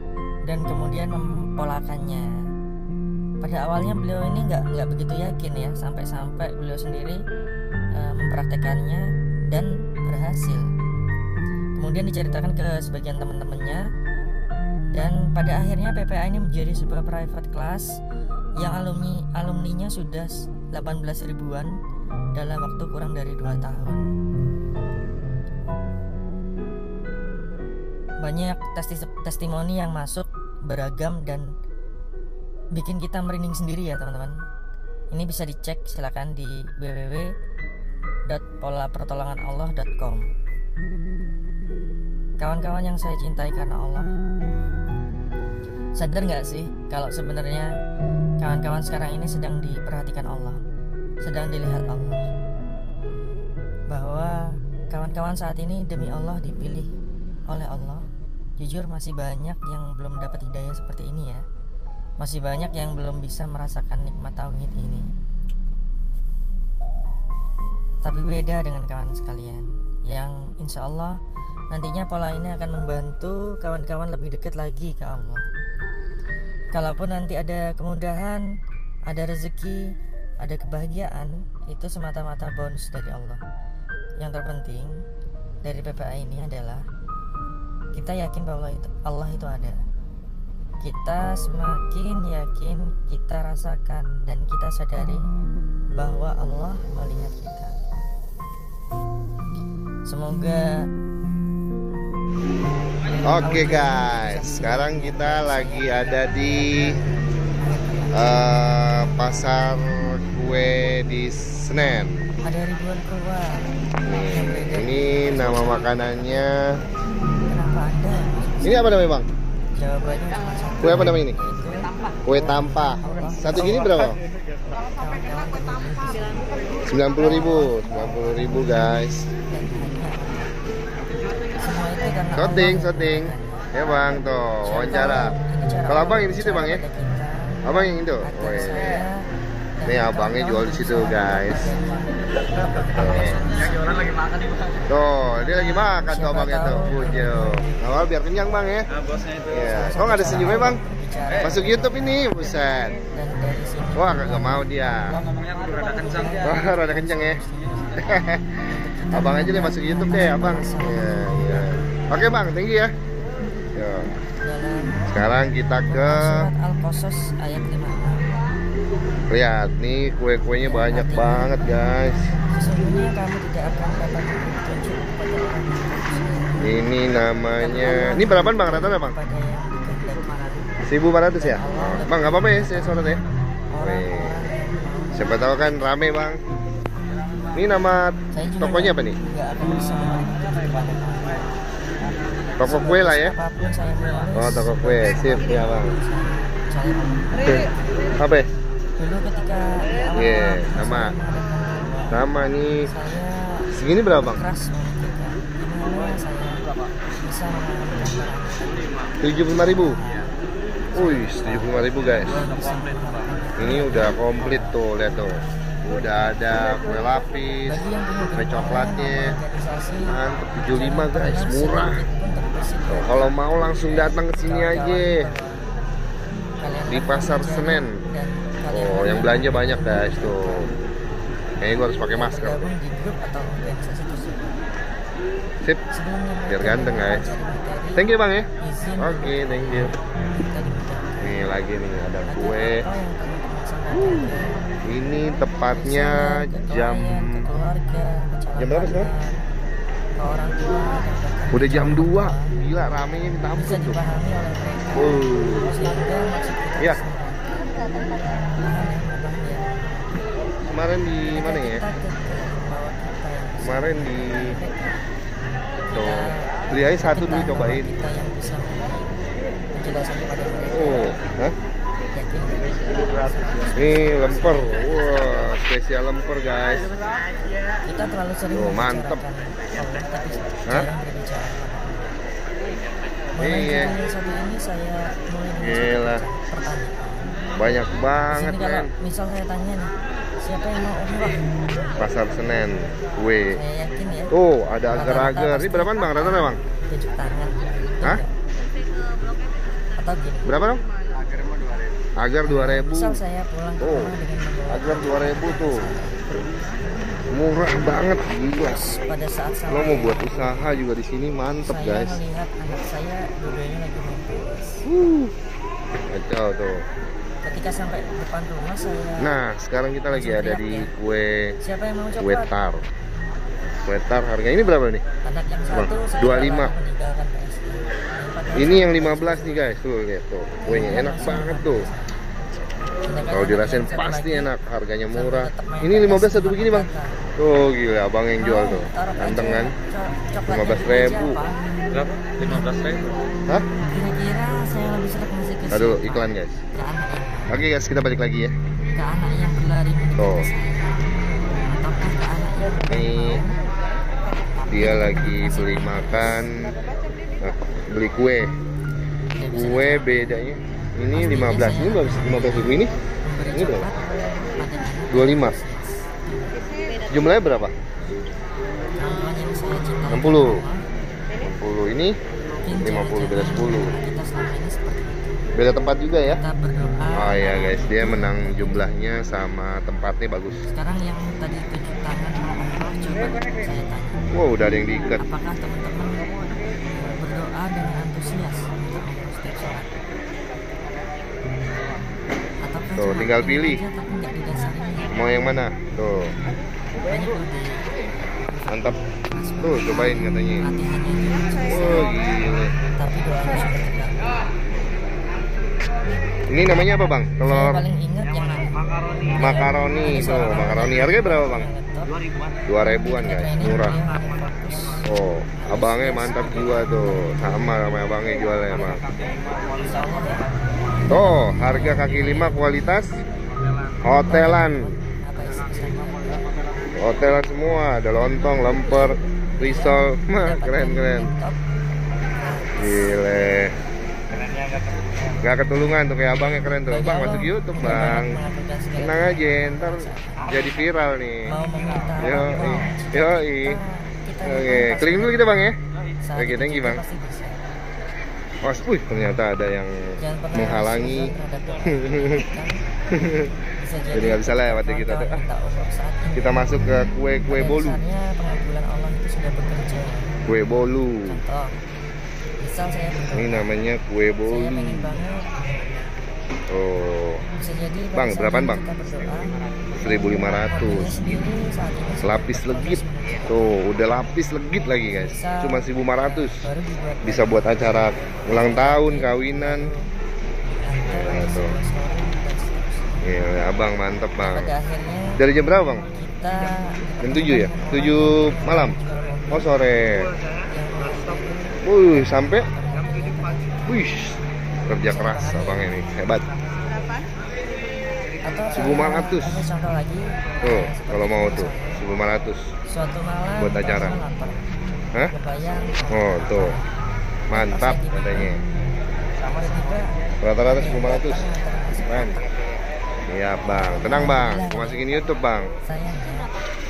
dan kemudian mempolakannya. Pada awalnya beliau ini nggak nggak begitu yakin ya sampai-sampai beliau sendiri uh, mempraktekannya dan berhasil. Kemudian diceritakan ke sebagian teman-temannya dan pada akhirnya PPA ini menjadi sebuah private class yang alumni alumninya sudah 18 ribuan dalam waktu kurang dari 2 tahun. Banyak testi testimoni yang masuk beragam dan bikin kita merinding sendiri ya teman-teman. Ini bisa dicek silakan di www.polapertolonganallah.com. Kawan-kawan yang saya cintai karena Allah, sadar nggak sih kalau sebenarnya kawan-kawan sekarang ini sedang diperhatikan Allah, sedang dilihat Allah, bahwa kawan-kawan saat ini demi Allah dipilih oleh Allah. Jujur masih banyak yang belum dapat hidayah seperti ini ya, masih banyak yang belum bisa merasakan nikmat tauhid ini. Tapi beda dengan kawan sekalian yang insya Allah nantinya pola ini akan membantu kawan-kawan lebih dekat lagi ke Allah. Kalaupun nanti ada kemudahan ada rezeki ada kebahagiaan itu semata-mata bonus dari Allah. Yang terpenting dari PPA ini adalah kita yakin bahwa itu, Allah itu ada kita semakin yakin kita rasakan dan kita sadari bahwa Allah melihat kita semoga Oke okay guys, sekarang kita lagi ada di uh, pasar kue di Senen. Ada ribuan keluar. Nih, ini nama makanannya. Ada? Ini apa namanya bang? Jawabannya cuma satu. Kue apa namanya ini? Kue tampa. Satu gini berapa? kawan-kawan 90 ribu, 90 ribu guys. Shooting, shooting. Ya bang, tuh wawancara. Kalau abang yang di situ bang ya? Abang yang itu. Oh, iya. Nih abangnya jual di situ guys. Tuh, dia lagi makan tuh abangnya tuh. Bujo. Awal biar kenyang bang ya. bosnya itu. Iya. Kok nggak ada senyumnya bang? Masuk YouTube ini, buset. Wah, nggak mau dia. Ngomongnya kencang. Wah, rada kenceng ya. abang aja deh masuk YouTube deh, abang. Iya, iya. Oke bang, you ya. Yo. Sekarang kita ke Al-Qasas ayat 56 lihat nih kue-kuenya banyak banget guys. Ini namanya. Ini berapaan bang rata-rata bang? pada yang dikehendaki 1400 ya? Bang nggak apa-apa ya saya sorot ya. Siapa tahu kan rame bang. Ini nama tokonya apa nih? Toko kue lah ya. Oh, toko kue. Sip, ya, Bang. Apa? ya? Dulu ketika Iya, saya sama. mengadakan Sama nih. saya Segini berapa, Bang? keras Tujuh puluh ribu. Wih, tujuh puluh ribu guys. Ini udah komplit tuh, lihat tuh. Udah ada kue lapis, kue coklatnya. Mantep 75 guys, murah. Tuh, kalau mau langsung datang ke sini aja. Di akan Pasar Senen. Oh, yang belanja banyak guys tuh. Kayaknya gua harus pakai masker. Sip. Biar ganteng, guys. Thank you bang ya. Oke, thank you. Nih lagi nih ada kue. sampaikan Ini tepatnya jam Jam berapa sekarang? udah jam ke 2 rumah, Gila ramenya minta ampun tuh. dipahami oleh Kemarin di mana ya? Kemarin di tuh beli aja satu dulu cobain. Oh, hah? Ini lemper. Wah, spesial lemper guys. kita terlalu sering Tuh, mantep. Hah? Iya. Gila. Banyak banget kalau men. misal saya tanya nih siapa yang mau umroh Pasar Senen. Kue. saya yakin ya Tuh, ada agar-agar. Ini berapaan bang? Rata-rata bang? tunjuk tangan Hah? atau gini Berapa dong? Agar 2000. misal saya pulang Oh. Agar 2000 tuh. Murah banget gila. pada saat Lo sampai mau buat usaha juga di sini mantep saya guys. melihat anak saya dua-duanya lagi main PS Uh, kacau tuh. Ketika sampai depan rumah saya Nah, sekarang kita lagi ada di kue siapa yang mau kue tar. Kue tar harganya ini berapa nih? anak yang satu saya 25. malah meninggalkan PS Yang pakai Ini yang 15 nih guys, tuh lihat tuh. Kuenya enak banget tuh. Sedangkan Kalau dirasain pasti enak, harganya murah. Ini PS 15 satu begini bang. Tuh gila, abang yang jual tuh. Ganteng kan? co- coklatnya 15.000. di meja, Pak. Berapa? 15 ribu. Hah? Kira-kira saya lebih ngasih ke Aduh, iklan guys. Oke guys, kita balik lagi ya. ke anak yang berlari Tuh. Nih, dia lagi beli makan, eh, beli kue. Kue bedanya. Ini 15, ini berapa? 15 ribu ini? Ini berapa? coklat pada anak 25. Jumlahnya berapa? orang tuanya yang saya cintai 60. di rumah, 60 ini mungkin 50 beda cara-cara 10. Beda tempat juga ya. kita berdoa Oh iya guys, dia menang jumlahnya sama tempatnya bagus. sekarang yang tadi tujuh tangan umroh coba saya tanya Wow, udah ada yang diikat. apakah teman-teman berdoa dengan antusias untuk setiap sholat ataukah Tuh, tinggal pilih. aja tapi nggak? Mau yang mana? Tuh, mantap. Tuh, cobain katanya. Wah, gile. tapi doanya sudah Ini namanya apa, Bang? saya Telur paling ingat yang makaroni makaroni. Tuh, makaroni. Harganya berapa, Bang? Dua ribuan guys, murah. Oh, abangnya mantap juga tuh. Sama sama abangnya jualnya emang. Tuh, harga kaki lima kualitas hotelan. Hotelan semua, ada lontong, lemper, risol. Mah, keren keren. Gile. Gak ketulungan tuh kayak abangnya keren tuh. Bang masuk YouTube bang. Tenang aja, ntar jadi viral nih. Yo, yo, Oke, klik dulu kita bang ya. Oke, thank you bang. Was, wih ternyata ada yang menghalangi. Jadi nggak bisa lewat ya kita tuh. Kita masuk ke bolu. Itu sudah bekerja. Kue bolu. Contoh, saya berdoa, Ini namanya kue saya bolu. pengen banget Oh, bisa jadi pada Bang, berapaan, Bang? kita berdoa, 1500. sendiri saat ini Selapis legit. Tuh, udah lapis legit lagi guys. Cuma 1500. baru dibuat Bisa buat acara ulang tahun, kawinan. Ya, tuh. dan seterusnya. Iya, abang mantep bang. Dari jam berapa bang? Jam 7 ya? 7 malam? Oh sore. Wuh, sampai Wih, kerja keras abang ini hebat. Atau 1500. atau contoh lagi. Tuh, kalau mau tuh 1500. Suatu malam Buat acara. Hah? Kebayang. Oh, tuh. Mantap katanya. Rata-rata 1500. Keren. Iya, Bang. Tenang, Bang. Aku masukin YouTube, Bang. sayang ya